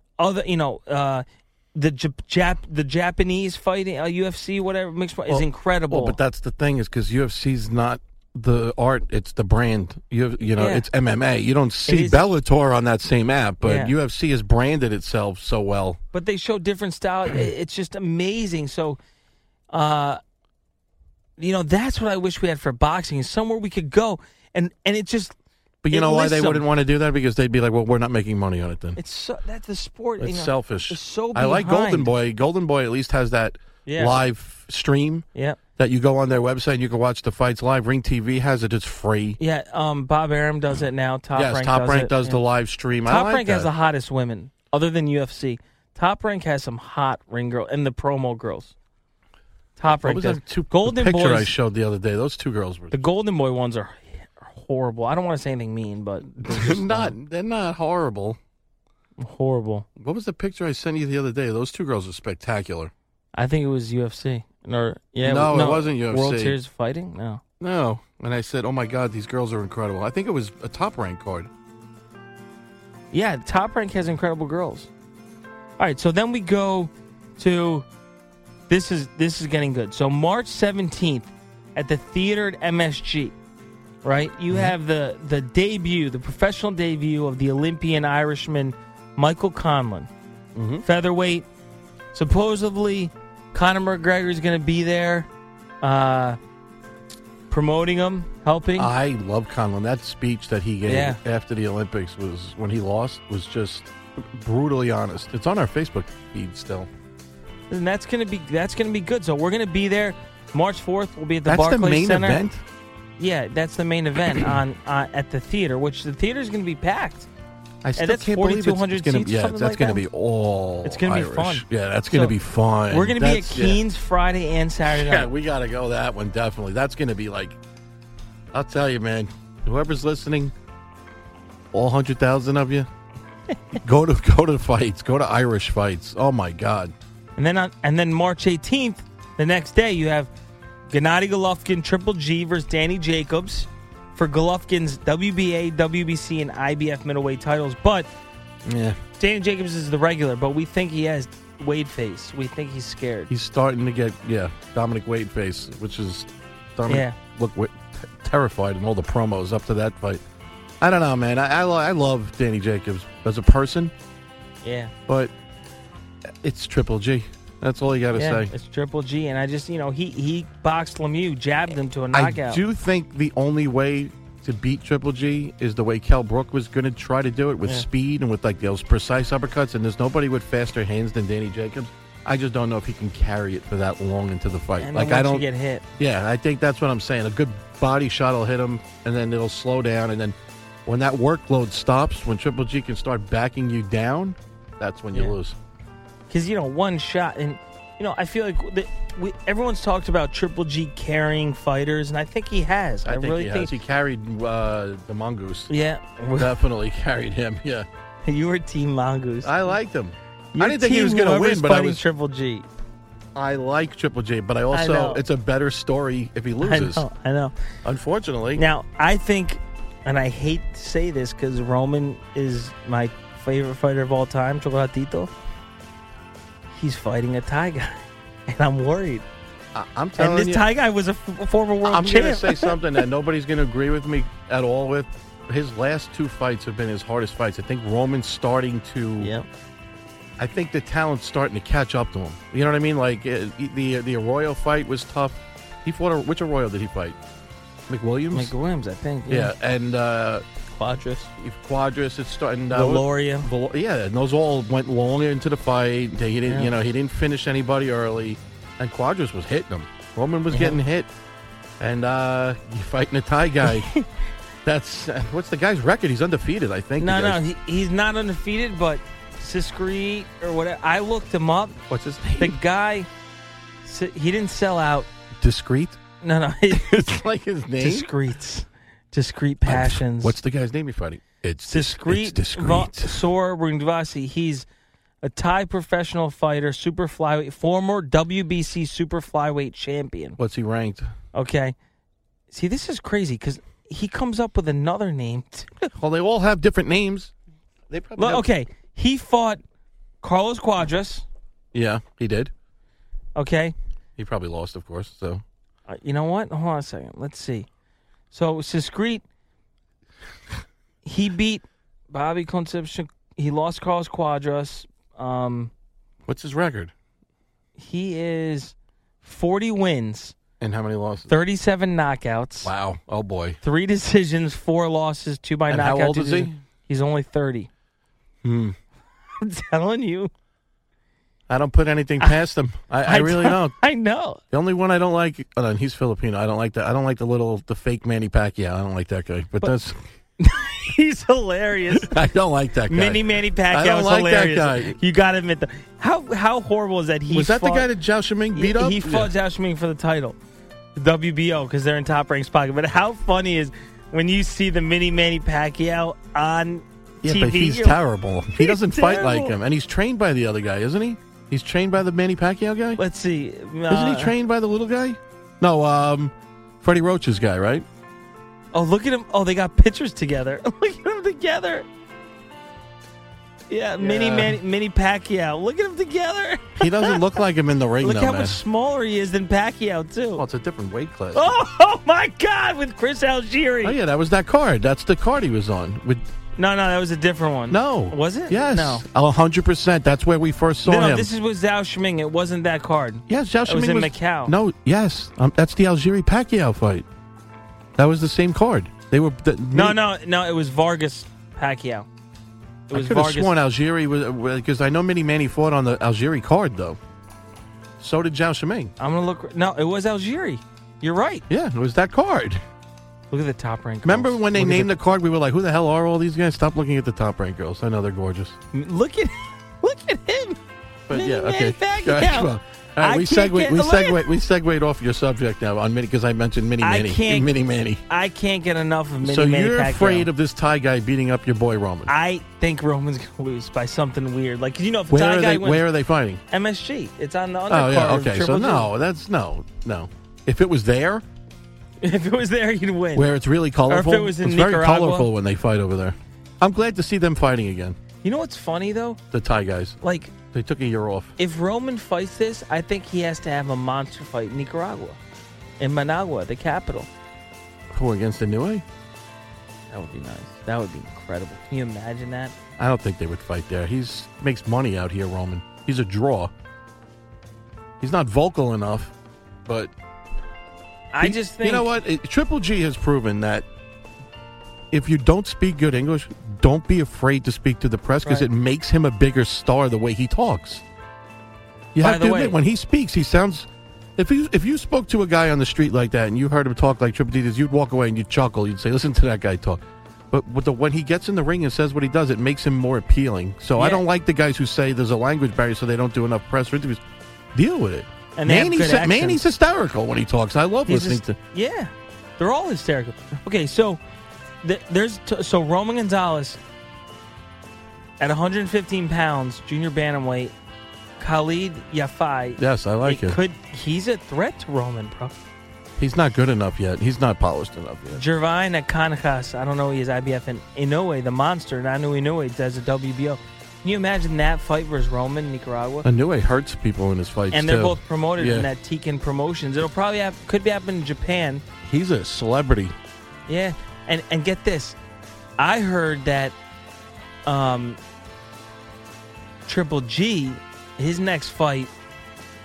other you know uh the Jap- Jap- the japanese fighting uh, ufc whatever mixed fight is Well, incredible Well, but that's the thing is because UFC's not the art; it's the brand. You you know, Yeah. it's MMA. You don't see is- Bellator on that same app, but Yeah. UFC has branded itself so well. but they show different style I- it's just amazing so uh you know that's what i wish we had for boxing is somewhere we could go and and it just But you it know why lists they them. wouldn't want to do that because they'd be like, "Well, we're not making money on it then." it's so that's the sport you It's know, selfish. it's so I like Golden behind. Boy. Golden Boy at least has that Yeah. live stream yeah that you go on their website and you can watch the fights live. Ring TV has it; it's free. Yeah, um, Bob Arum does it now. Top yes, Rank Top does Rank it. does the Yeah. live stream. I Top like Rank has that. the hottest women, other than UFC. Top Rank has some hot ring girl and the promo girls. Top what Rank was does that two, Golden the picture Boys. I showed the other day? Those two girls were the Golden Boy ones are are horrible. I don't want to say anything mean, but they're They're just um, not. They're not horrible. horrible. What was the picture I sent you the other day? Those two girls are spectacular. I think it was UFC. Or yeah, No, it wasn't World UFC. Series fighting. No, No, and I said, "Oh my God, these girls are incredible." I think it was a top rank card. yeah, Top Rank has incredible girls. All right, so then we go to this is this is getting good. So March seventeenth at the theater at MSG, right? You have the the debut, the professional debut of the Olympian Irishman Michael Conlon, featherweight. Supposedly, Conor McGregor is going to be there, uh, promoting him, helping. I love Conlon. That speech that he gave Yeah. after the Olympics was when he lost was just brutally honest. It's on our Facebook feed still. and that's gonna be that's gonna be good. So we're gonna be there. March fourth, we'll be at the That's Barclays the main Center. event. Yeah, that's the main event on uh, at the theater, which the theater is going to be packed. I still that's can't believe it's, it's 4,200 gonna, seats or yeah, something that's like gonna that? be all. It's gonna be Oh, Irish. fun. Yeah, that's gonna So, be fun. We're going to be at That's- yeah. Keens Friday and Saturday night. Yeah, we got to go that one definitely. That's going to be like, I'll tell you, man. Whoever's listening, all hundred thousand of you, go to go to fights. Go to Irish fights. Oh my God! and then on, and then March 18th, the next day, you have Gennady Golovkin, Triple G versus Danny Jacobs for Golovkin's WBA, WBC, and IBF middleweight titles. But Yeah, Danny Jacobs is the regular, but we think he has Wade face. We think he's scared. he's starting to get yeah Dominic Wade face, which is Dominic Yeah. look wa- t- terrified in all the promos up to that fight. I don't know, man. I I, lo- I love Danny Jacobs as a person, yeah. but it's Triple G. That's all you got to Yeah, say. it's Triple G, and I just you know he he boxed Lemieux, jabbed him to a knockout. I do think the only way to beat Triple G is the way Kel Brook was going to try to do it with Yeah. speed and with like those precise uppercuts. And there's nobody with faster hands than Danny Jacobs. I just don't know if he can carry it for that long into the fight. and then like I once don't. you get hit. yeah, I think that's what I'm saying. A good body shot will hit him, and then it'll slow down. And then when that workload stops, when Triple G can start backing you down, that's when you Yeah. lose. because you know one shot and you know i feel like the, we, everyone's talked about triple g carrying fighters and i think he has i, I, think really he has. think He carried uh, the mongoose. yeah Definitely carried him. Yeah. you were team mongoose I liked him. You're I didn't think he team was going to whoever's win, but I fighting was. triple g I like Triple J, but I know. also it's a better story if he i loses. know i know Unfortunately, now i think and i hate to say this because roman is my favorite fighter of all time chocolatito he's fighting a thai guy and i'm worried I, I'm telling And this you, Thai guy was a f- former world I'm champ. going to say something that nobody's going to agree with me at all with. His last two fights have been his hardest fights. I think Roman's starting to. Yep. I think the talent's starting to catch up to him. You know what I mean? Like uh, the the Arroyo fight was tough. He fought a, which Arroyo did he fight? McWilliams. Mike Williams, I think. yeah, and uh, Quadras. if Quadras it's starting. Uh, Valoria. Val- yeah, and those all went long into the fight. They, he didn't, Yeah. you know, he didn't finish anybody early, and Quadras was hitting him. Roman was Yeah. getting hit, and uh, you're fighting a Thai guy. That's uh, what's the guy's record? He's undefeated, I think. No, you no, guys- he, he's not undefeated, but Siskri or whatever. I looked him up. What's his The name? guy, si- he didn't sell out. Discreet. No, no, it's like his name. discreet, discreet passions. What's the guy's name you're fighting? It's dis- discreet? It's discreet. Va- Sora Rungvasi. He's a Thai professional fighter, super flyweight, former WBC super flyweight champion. what's he ranked? Okay, see, this is crazy because he comes up with another name. Well, they all have different names. They probably Look, have- okay, he fought Carlos Quadras. Yeah, he did. Okay, He probably lost, of course. So Uh, you know what? Hold on a second. Let's see. So Siskreet, he beat Bobby Concepcion. He lost Carlos Quadras. Um, what's his record? he is forty wins, And how many losses? thirty-seven knockouts, Wow. Oh boy. three decisions, four losses, two by And how knockout. old is he? decision. He's only thirty. Hmm. I'm telling you, I don't put anything past him. I, I, really don't. I know. The only one I don't like, oh, no, he's Filipino. I don't like that. I don't like the little, the fake Manny Pacquiao. I don't like that guy. But, that's, He's hilarious. I don't like that guy. Mini Manny I Pacquiao don't is like that hilarious. guy. You got to admit that. How how horrible is that? He was that the fought- guy that Zhao Shiming beat he, up? He fought Josh Ming for the title, the WBO, because they're in top ranked pocket. But how funny is when you see the mini Manny Pacquiao on Yeah, TV? but he's you're- terrible. He doesn't fight like terrible. him, and he's trained by the other guy, isn't he? He's trained by the Manny Pacquiao guy. Let's see. isn't uh, he trained by the little guy? No, um, Freddie Roach's guy, right? Oh, look at him. Oh, they got pictures together. look at them together. Yeah, mini Yeah. Manny, mini Pacquiao. Look at them together. He doesn't look like him in the ring, Look though, how man. much smaller he is than Pacquiao too. Oh, it's a different weight class. Oh, Oh, oh my God! With Chris Algieri. yeah, that was that card. That's the card he was on. With No, no, that was a different one. no, was it? Yes, No. hundred percent. That's where we first saw No, no, him. this is with Zhao Shiming. It wasn't that card. yes, Zhao That was Shimin in Macau. No, yes, um, that's the Algeri Pacquiao fight. That was the same card. They were the, No, no, no. It was Vargas Pacquiao. It I was could have Vargas. sworn Algeri was because I know Mini Manny fought on the Algeri card though. So did Zhao Shiming. I'm gonna look. No, it was Algieri. You're right. Yeah, it was that card. Look at the top rank. Remember when they named the card? We were like, "Who the hell are all these guys?" Stop looking at the top rank girls. I know they're gorgeous, Look at, look at him. but Mini yeah, Manny okay. Pacquiao. All right, well, all right, I we can't get- segue, we look at- segue, we segued off your subject now on Mini because I mentioned Mini I Manny, can't- Mini Manny. I can't get enough of Mini so Manny you're Pacquiao. afraid of this Thai guy beating up your boy Roman? I think Roman's gonna lose by something weird. Like 'cause you know, if the where Thai are guy they? wins, Where are they fighting? MSG. It's on the undercard. Oh yeah, of okay. So Triple G. no, that's no, no. If it was there, If it was there, you'd win. where it's really colorful, it was in it's very Nicaragua. colorful when they fight over there. I'm glad to see them fighting again. You know what's funny though? The Thai guys, Like they took a year off. if Roman fights this, I think he has to have a monster fight in Nicaragua, in Managua, the capital. Who against the New Way? That would be nice. That would be incredible. Can you imagine that? I don't think they would fight there. He's makes money out here, Roman. He's a draw. He's not vocal enough, but I he- just think you know what It- Triple G has proven that if you don't speak good English, don't be afraid to speak to the press because Right. it makes him a bigger star the way he talks. You By have the to way- admit when he speaks, he sounds. If you if you spoke to a guy on the street like that and you heard him talk like Triple G does, you'd walk away and you'd chuckle. You'd say, "Listen to that guy talk." But with the, when he gets in the ring and says what he does, it makes him more appealing. So I Yeah. don't like the guys who say there's a language barrier, so they don't do enough press or interviews. Deal with it. And they have Manny's, good sa- Manny's accents. hysterical when he talks. I love he's listening just- to. yeah, they're all hysterical. Okay, so th- there's t- so Roman Gonzalez at 115 pounds, junior bantamweight. Khalid Yafai. Yes, I like it him. Could he's a threat to Roman, bro? He's not good enough yet. He's not polished enough yet. Jervine Akanjas, I don't know who he is, IBF, and Inoue, the monster, Nanu Inoue, does a WBO. Can you imagine that fight versus Roman in Nicaragua? I knew it hurts people in his fights. and they're too. both promoted Yeah. in that Tekken Promotions. It'll probably have, could be happening in Japan. He's a celebrity. Yeah, and and get this, I heard that um, Triple G, his next fight.